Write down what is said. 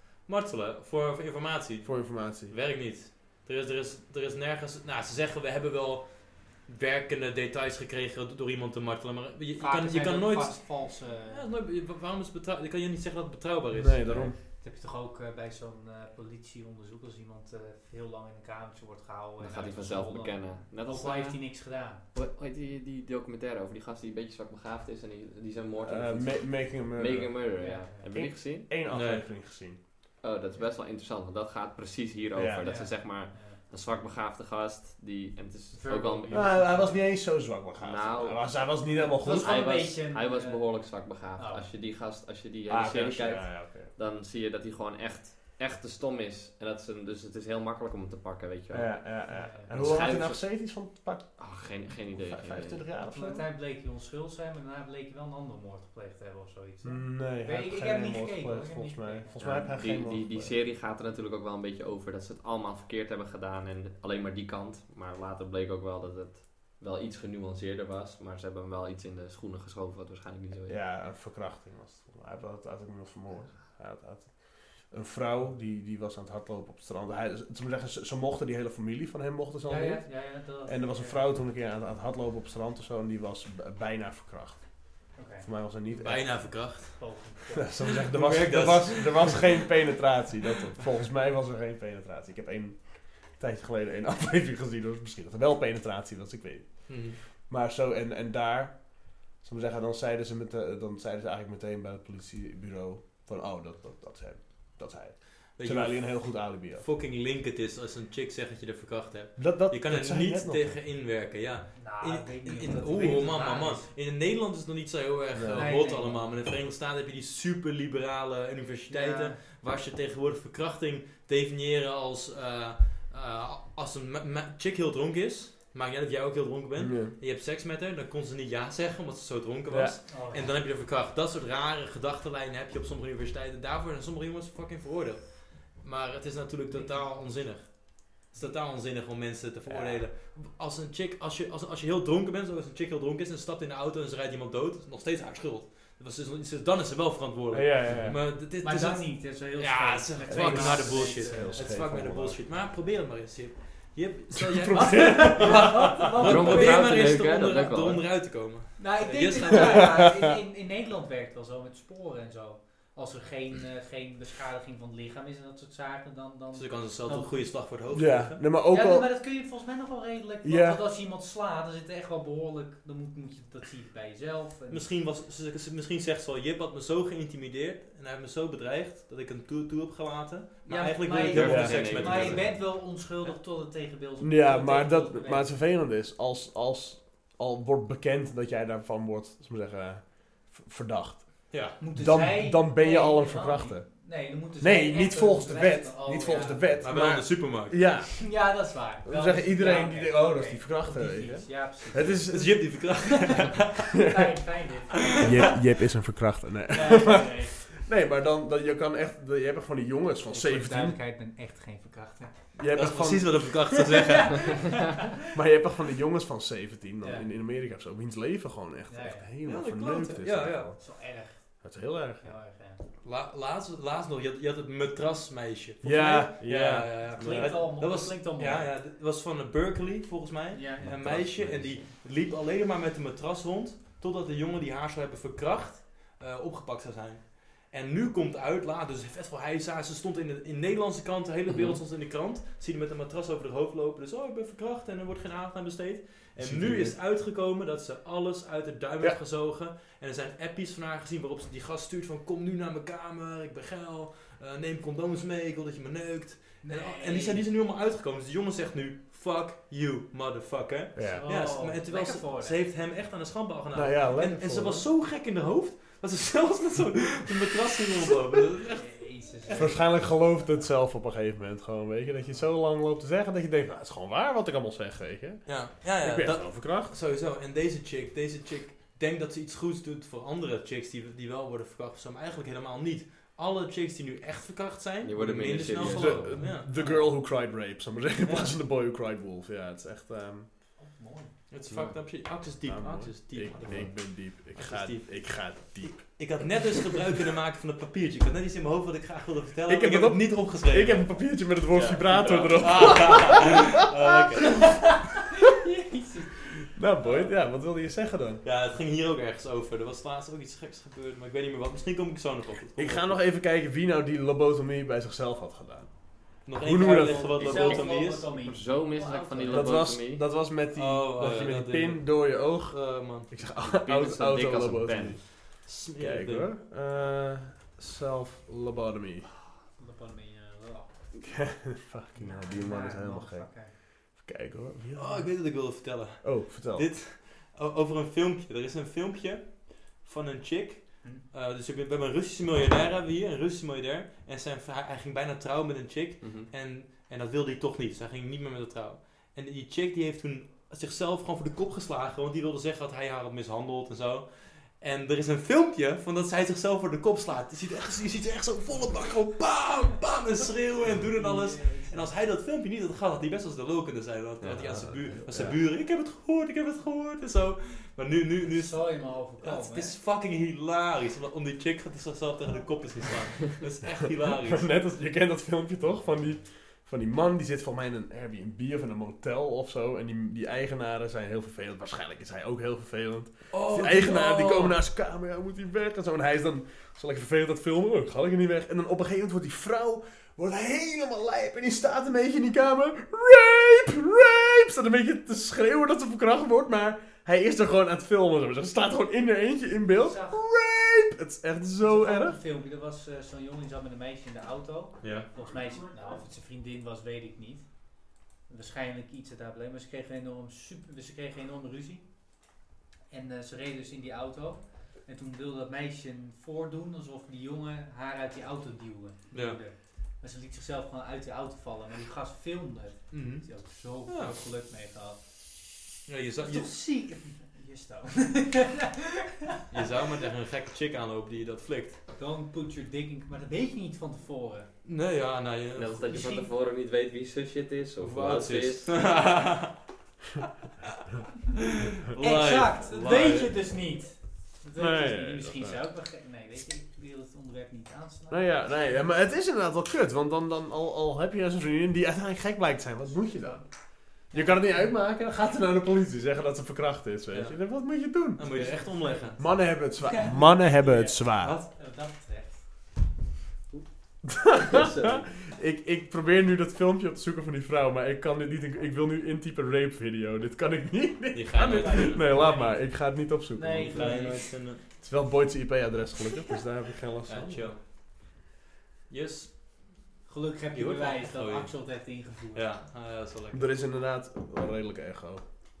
Martelen, voor, voor informatie. voor informatie. Werkt niet. Er is, er, is, er is nergens... Nou, ze zeggen we hebben wel werkende details gekregen door iemand te martelen, maar je, je Vaak kan, je zijn kan dat nooit... vast valse, Ja, dat is nooit- je- waarom is het betrouw- Je kan je niet zeggen dat het betrouwbaar is. Nee, daarom. Dat heb je toch ook eh, bij zo'n eh, politieonderzoek als iemand eh, heel lang in een kamertje wordt gehouden. Dan en gaat hij vanzelf uitgescholden. bekennen. Net als Ook al eh, heeft hij niks gedaan. hoe heet die, die documentaire over die gast die een beetje zwak begaafd is en die, die zijn moord Eh, heeft ma- making a murder. Making a Murder, ja. Ja. Hebben jullie die gezien? Eén Nee. aflevering gezien. Oh, dat is best wel interessant, want dat gaat precies hierover. Ja. Dat Ja. ze zeg maar een zwak begaafde gast, die, en het is Verbal ook wel... abuse. Nou, hij- hij was niet eens zo zwak begaafd. Nou. hij, was, hij was niet helemaal Dat goed. is Hij gewoon een was, beetje een, hij was eh, behoorlijk zwak begaafd. oh. Als je die gast, als je die hele Ah, oké, serie als je- kijkt, ja, ja, oké. dan zie je dat hij gewoon echt echt te stom is. En dat is een, dus het is heel makkelijk om hem te pakken, weet je Ja, wel. ja, ja. En hoe Dus lang had hij- hij nou gezeten? Iets van pak Ah, geen, geen idee. geen idee. 25 jaar of zo? Uiteindelijk bleek hij onschuldig zijn, maar daarna bleek hij wel een andere moord gepleegd te hebben of zoiets. Mm. hè? Nee, hij Weet ik- heeft ik geen heb niet moord gekeken, hoor. Ik gepleegd heb volgens niet mij. gekeken. Volgens mij heb hij geen die, moord die, die gepleegd. serie gaat er natuurlijk ook wel een beetje over dat ze het allemaal verkeerd hebben gedaan en alleen maar die kant. Maar later bleek ook wel dat het wel iets genuanceerder was. Maar ze hebben hem wel iets in de schoenen geschoven, wat waarschijnlijk niet zo is. Ja, een verkrachting was het. volgens mij. Hij had uiteindelijk iemand vermoord. Hij had- had- Een vrouw die, die was aan het hardlopen op het strand. Hij, ze, ze zeggen, ze, ze mochten die hele familie van hem mochten ze al Ja, niet. ja, ja, ja, dat- En er was een vrouw toen een keer aan, aan het hardlopen op het strand of zo en die was b- bijna verkracht. Oké. Voor mij was er niet echt- Bijna verkracht. Poging. Ja, zal ik zeggen, er Hoe was, werkt er, dat? was, er was geen penetratie. Dat, volgens mij was er geen penetratie. Ik heb een tijdje geleden een aflevering gezien. Dus misschien dat er wel penetratie was, ik weet het. Hm. Maar zo, en, en daar, zal ik zeggen, dan zeiden, ze met de- dan zeiden ze eigenlijk meteen bij het politiebureau van, oh, dat, dat, dat is hem. Dat is hij. Weet je Terwijl hij hoe een heel goed alibi had. fucking link het is als een chick zegt dat je er verkracht hebt? Dat, dat, Je kan dat er zei je net niet nog. tegen inwerken, ja. Nou, ik In, weet in, niet of in- dat oeh, weet man, of waar man, man. is. In Nederland is het nog niet zo heel erg eh, Nee. hot Nee, nee. allemaal. Maar in de Verenigde Staten heb je die superliberale universiteiten. Ja. Waar ze tegenwoordig verkrachting definiëren als... eh, eh, als een ma- ma- chick heel dronken is. Maakt niet uit of jij ook heel dronken bent. Ja. En je hebt seks met haar. Dan kon ze niet ja zeggen omdat ze zo dronken was. Oh, En dan heb je er verkracht. Dat soort rare gedachtenlijnen heb je op sommige universiteiten. Daarvoor zijn sommige jongens fucking veroordeeld. Maar het is natuurlijk totaal onzinnig. Het is totaal onzinnig om mensen te veroordelen. Als een chick, als je, als, als je heel dronken bent, zoals een chick heel dronken is, en stapt in de auto en ze rijdt iemand dood, is nog steeds haar schuld. Dat was dus- dus dan is ze wel Ja, verantwoordelijk. ja, ja. Maar dit, dit Maar is dat het- niet, dat is wel heel Ja, scheef. het is echt Met fucking twee harde maanden bullshit. steeds, eh, Heel Het is scheef vaak met de allemaal. bullshit. Maar probeer het maar eens. Je, hebt- je, hebt- stel, jij, Probeer- Waarom probeer vrouw maar te eens neuken, hè? Dat eronder, lukt wel, hè? eronder uit te komen. Nou, ik denk Yes, dat- gaat ja, ja, in, in, in Nederland werkt het wel zo met sporen en zo. Als er geen, eh, geen beschadiging van het lichaam is en dat soort zaken, dan... dan... Dus dan kan ze zelf een goede slag voor het hoofd Ja, krijgen. nee, maar ook ja, al... maar dat kun je volgens mij nog wel redelijk. Want, Ja. want als je iemand slaat, dan zit er echt wel behoorlijk. Dan moet, moet je dat zie je bij jezelf. En, Misschien, was, ze- ze- misschien zegt ze wel, Jip had me zo geïntimideerd en hij heeft me zo bedreigd dat ik hem toe, toe heb gelaten. Maar Ja, eigenlijk maar wil ik je- heel veel Ja. seks met Nee, hem maar je hebben. bent wel onschuldig tot het tegenbeeld. is- Ja, tot het maar, dat, tegenbeeld is maar het vervelende is, als, als al wordt bekend dat jij daarvan wordt, zullen we zeggen, v- verdacht, Ja. Moeten zij- dan, dan ben je nee, al een helemaal verkrachter. niet. Nee, dan moeten zij Nee, echt niet een volgens de bedrijf- wet. oh, Niet ja. volgens de wet. Maar wel dus- in de Maar, supermarkt. ja, Ja, dat is waar. we Wel, zeggen ja, iedereen oké. die denkt, oh, dat is die Oké. verkrachter. Op weet je. fiets, Ja, precies. Het is... Het is Dus, Jip die verkracht. Fijn, fijn dit. Jip, Jip is een verkrachter, nee. Nee, nee, nee. Nee, maar dan, dan je kan echt, je hebt echt van die jongens van Ik, voor de 17. duidelijkheid ben echt geen verkrachter. Je hebt Dat echt is van- precies wat een verkracht zou zeggen. maar je hebt echt van die jongens van 17 dan Ja. in, in Amerika of zo, wiens leven gewoon echt, Ja, ja. echt helemaal Ja, dat verneukt klopt, is. ja, ja. Dat is wel erg. Dat is heel erg. Heel erg, ja. La- laatst, laatst nog, je had, je had het matrasmeisje. volgens Ja, mij. ja. ja, ja, ja. Klinkt Dat- al- dat was, klinkt al mooi. Ja, ja, dat was van eh, Berkeley volgens mij. Ja, ja. Een meisje en die liep alleen maar met een matras rond totdat de jongen die haar zou hebben verkracht eh, opgepakt zou zijn. En nu komt uit, laat, dus vet veel hijza. Ze stond in de in Nederlandse krant, de hele wereld stond in de krant. Zie je met een matras over haar hoofd lopen. Dus, oh, ik ben verkracht en er wordt geen aandacht aan besteed. En nu is het uitgekomen dat ze alles uit de duim heeft Ja. gezogen. En er zijn appies van haar gezien waarop ze die gast stuurt van... Kom nu naar mijn kamer, ik ben geil. eh, neem condooms mee, ik wil dat je me neukt. En, al- en die, zijn, die zijn nu allemaal uitgekomen. Dus de jongen zegt nu, fuck you, motherfucker. Ja. Oh, Ja, ze- maar en terwijl lekker voor ze, haar. ze heeft hem echt aan de schandpaal gedaan. Nou ja, lekker en, en ze voor was haar. zo gek in de hoofd dat ze zelfs met zo'n zo'n matras ging rondlopen. Dat is echt- Jezus. Waarschijnlijk gelooft het zelf op een gegeven moment gewoon, weet je. Dat je het zo lang loopt te zeggen dat je denkt, nou, het is gewoon waar wat ik allemaal zeg, weet je. Ja, ja, ja. ik ben dat- gewoon verkracht. sowieso. En deze chick, deze chick denkt dat ze iets goeds doet voor andere chicks die, die wel worden verkracht. of Zo, maar eigenlijk helemaal niet. Alle chicks die nu echt verkracht zijn, Die worden minder snel serieus. De, gelopen. Ja. the girl who cried rape, zou ik maar zeggen, in plaats van de boy who cried wolf. Ja, het is echt... ehm, Mooi. Het is fucked up shit. Ax is diep, nou, Ax mooi. is diep. Ik, ik ben diep. Ik Ax is ga diep. diep. Ik ga diep. Ik had net eens gebruik kunnen maken van het papiertje. Ik had net iets in mijn hoofd wat ik graag wilde vertellen. Ik maar heb ik heb het het niet opgeschreven. Ik heb een papiertje met het woord Ja, vibrator erop. Ah, oké. Jezus. Nou, Boyd, ja, wat wilde je zeggen dan? Ja, het ging hier ook ergens over. Er was laatst ook iets geks gebeurd, maar ik weet niet meer wat. Misschien kom ik zo nog op. Het komt Ik ga wel. nog even kijken wie nou die lobotomie bij zichzelf had gedaan. nog hoe één keer noemen we uitleggen dat? wat lobotomie is. Lobotomie. Zo misselijk van die Oh, Dat was, lobotomie. dat was met die, Oh, oh dat ja, je met dat die ding. pin door je oog... Eh, man. Ik zeg pin is zo dik als een auto-lobotomie. pen. Smerig Kijk ding. hoor. Eh, Self-lobotomy. Lobotomie, eh, wel. Fucking hell, Nou, die man is helemaal gek. Even kijken hoor. Wie had Oh, ik weet wat ik wilde vertellen. Oh, vertel. Dit, o- over een filmpje. Er is een filmpje van een chick Eh, dus ik ben, we hebben een Russische miljonair hebben we hier, een Russische miljardair. En zijn, hij, hij ging bijna trouwen met een chick. Mhm. En, en dat wilde hij toch niet. Dus hij ging niet meer met haar trouwen. En die chick die heeft toen zichzelf gewoon voor de kop geslagen. Want die wilde zeggen dat hij haar had mishandeld en zo. En er is een filmpje van dat zij zichzelf voor de kop slaat. Je ziet echt, je ziet echt zo'n volle bak gewoon bam, bam en schreeuwen en doen en alles. En als hij dat filmpje niet had gehad, had hij best wel eens de lul kunnen zijn. Dan had- had hij aan zijn, buur, aan zijn buren, ik heb het gehoord, ik heb het gehoord en zo. Maar nu, nu, nu Nu is zal je me Oh, ja, het, overkomen. het is fucking hilarisch, omdat om die chick gaat hij zichzelf tegen de kop is geslaan. Dat is echt hilarisch. Net als, je kent dat filmpje toch? Van die, van die man die zit volgens mij in een Airbnb of in een motel of zo. En die, die eigenaren zijn heel vervelend. Waarschijnlijk is hij ook heel vervelend. Oh, die eigenaren die oh. komen naar zijn kamer, ja, moet hij weg en zo. En hij is dan, zal ik vervelend dat filmen? Oh, Ga ik er niet weg. En dan op een gegeven moment wordt die vrouw wordt helemaal lijp en die staat een beetje in die kamer. Rape, rape! Staat een beetje te schreeuwen dat ze verkracht wordt, maar hij is er gewoon aan het filmen. Ze staat gewoon in haar eentje in beeld. Zag- Rape! Het is echt zo zag ook erg. Een filmpje, er was eh, zo'n jongen die zat met een meisje in de auto. Volgens mij, is het- nou, of het zijn vriendin was, weet ik niet. Waarschijnlijk iets dat daar bleef, maar ze kregen een enorm super, ze kregen een enorme ruzie. En eh, ze reden dus in die auto. En toen wilde dat meisje voordoen alsof die jongen haar uit die auto duwde. Ja. Maar ze liet zichzelf gewoon uit die auto vallen. Maar die gast filmde. het. Mhm. Die had zo Ja. veel geluk mee gehad. Ja, je, Dat zou, is je, toch ziek? Hier staan. je zou maar tegen een gekke chick aanlopen die je dat flikt. Don't put your dick in... Maar dat weet je niet van tevoren. Nee, ja, nou Net je... als dat je van Misschien- tevoren niet weet wie zijn shit is of hoe oud ze is. exact. Dat weet je dus niet. Dat weet Nee, je nee, dus niet. dat Misschien is zou ik... wel ge- Nee, weet je, ik wil het onderwerp niet aanslaan. Nou ja, nee, ja, maar het is inderdaad wel kut, want dan, dan al, al heb je zo'n vriendin die uiteindelijk gek blijkt te zijn, wat moet je dan? Je kan het niet uitmaken, dan gaat ze naar de politie zeggen dat ze verkracht is, weet Ja. je. Wat moet je doen? Dan moet je echt omleggen. Mannen hebben het zwaar. Ja. Mannen hebben het Ja. zwaar. Wat? Wat dat betreft. Sorry. Ik, ik probeer nu dat filmpje op te zoeken van die vrouw, maar ik kan dit niet. Ik wil nu intypen rape video. Dit kan ik niet. Die ga je nooit vinden. Nee, laat maar. Ik ga het niet opzoeken. Nee, want, Die ga eh, je nooit vinden. het is wel Boyd's IP-adres gelukkig, dus daar heb ik geen last Ja, van. chill. Yes. Gelukkig heb Je je hoort bewijs wel. dat Oh, ja. Axel het heeft ingevoerd. Ja, ah, ja, dat is wel lekker. Er is inderdaad wel redelijk echo.